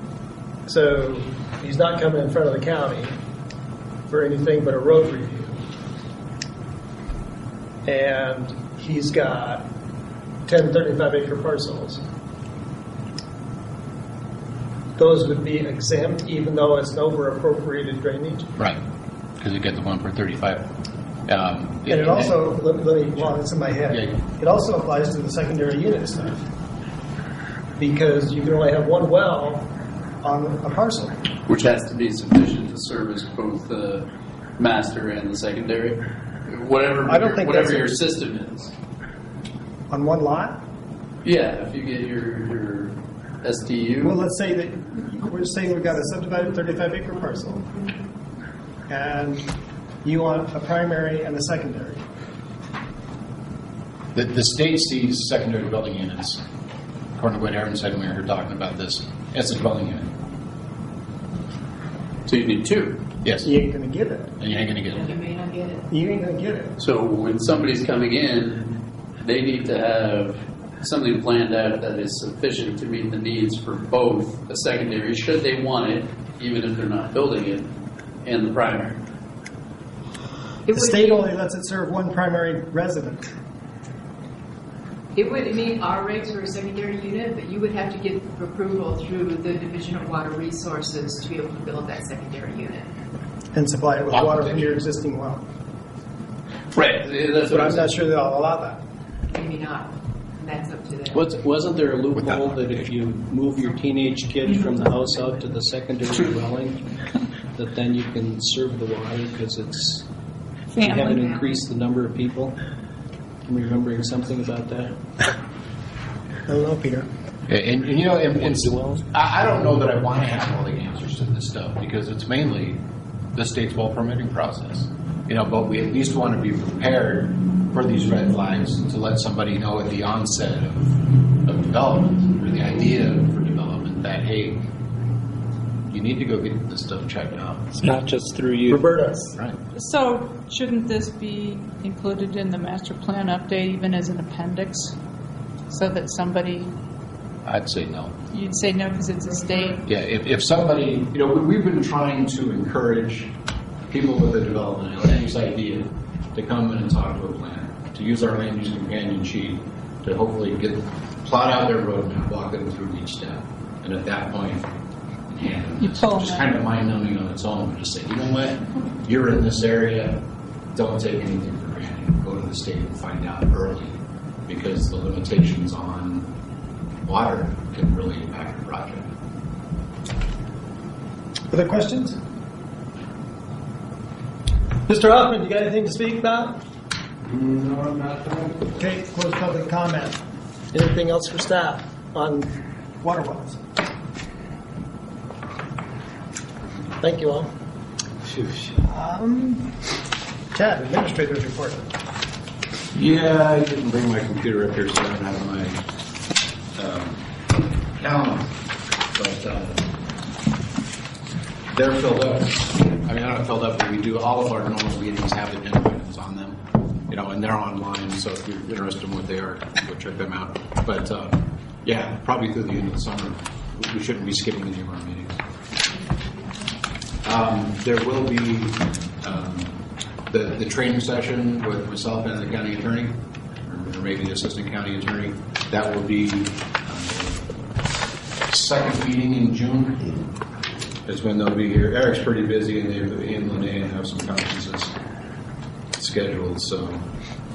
So he's not coming in front of the county for anything but a road review. And he's got 10 35 acre parcels. Those would be exempt even though it's an over appropriated drainage. Right, because you get the one for 35. Um, And it also, let let me, while it's in my head, Yeah. it also applies to the secondary unit stuff. Because you can only have one well on a parcel. Which has to be sufficient to service both the master and the secondary. Whatever, I don't your- think whatever that's a- your system is. On one lot? Yeah, if you get your, your SDU. Well, let's say that, we're saying we've got a subdivided 35 acre parcel. And you want a primary and a secondary. The, the state sees secondary dwelling units, according to what Aaron said when we were here talking about this, as a dwelling unit. So you need two. Yes, You ain't gonna get it. And you ain't going to get it. You it. may not get it. You ain't gonna get it. So when somebody's coming in, they need to have something planned out that is sufficient to meet the needs for both the secondary, should they want it, even if they're not building it, and the primary. It The would state meet- only lets it serve one primary resident. It would meet our regs for a secondary unit, but you would have to get approval through the Division of Water Resources to be able to build that secondary unit. And supply it with water from your existing well. Right, that's But what I'm I'm not sure they'll allow that. Maybe not. That's up to them. Was, wasn't there a loophole that if you move your teenage kid from the house out to the secondary dwelling, that then you can serve the water because it's, you haven't increased the number of people? I'm remembering something about that. I don't know, Peter. And, and you know, and, and I, I don't know that I want to have all the answers to this stuff because it's mainly the state's well permitting process. You know, but we at least want to be prepared for these red flags to let somebody know at the onset of, of development or the idea for development that hey, you need to go get this stuff checked out. It's not just through you. Roberta. Right. So shouldn't this be included in the master plan update, even as an appendix? So that somebody, I'd say no. you'd say no because it's a state? Yeah, if, if somebody, you know, we- we've been trying to encourage people with a development, a land use idea, to come in and talk to a planner, to use our land use companion sheet, to hopefully get, plot out their roadmap, walk them through each step. And at that point, hand You pull which is kind of mind numbing on its own, but just say, you know what, you're in this area, don't take anything for granted. Go to the state and find out early, because the limitations on water can really impact the project. Other questions? Mr. Hoffman, you got anything to speak about? No, I'm not. Okay, close public comment. Anything else for staff on water wells? Thank you all. Um, Chad, administrator's report. Yeah, I didn't bring my computer up here, so I don't have my um, calendar. But uh, they're filled up. I mean, not filled up, but we do all of our normal meetings have agenda items on them. You know, and they're online, so if you're interested in what they are, go check them out. But uh, yeah, probably through the end of the summer, we shouldn't be skipping any of our meetings. Um, there will be um, the, the training session with myself and the county attorney, or maybe the assistant county attorney. That will be um, second meeting in June is when they'll be here. Eric's pretty busy, and they, he and Linnea have some conferences scheduled, so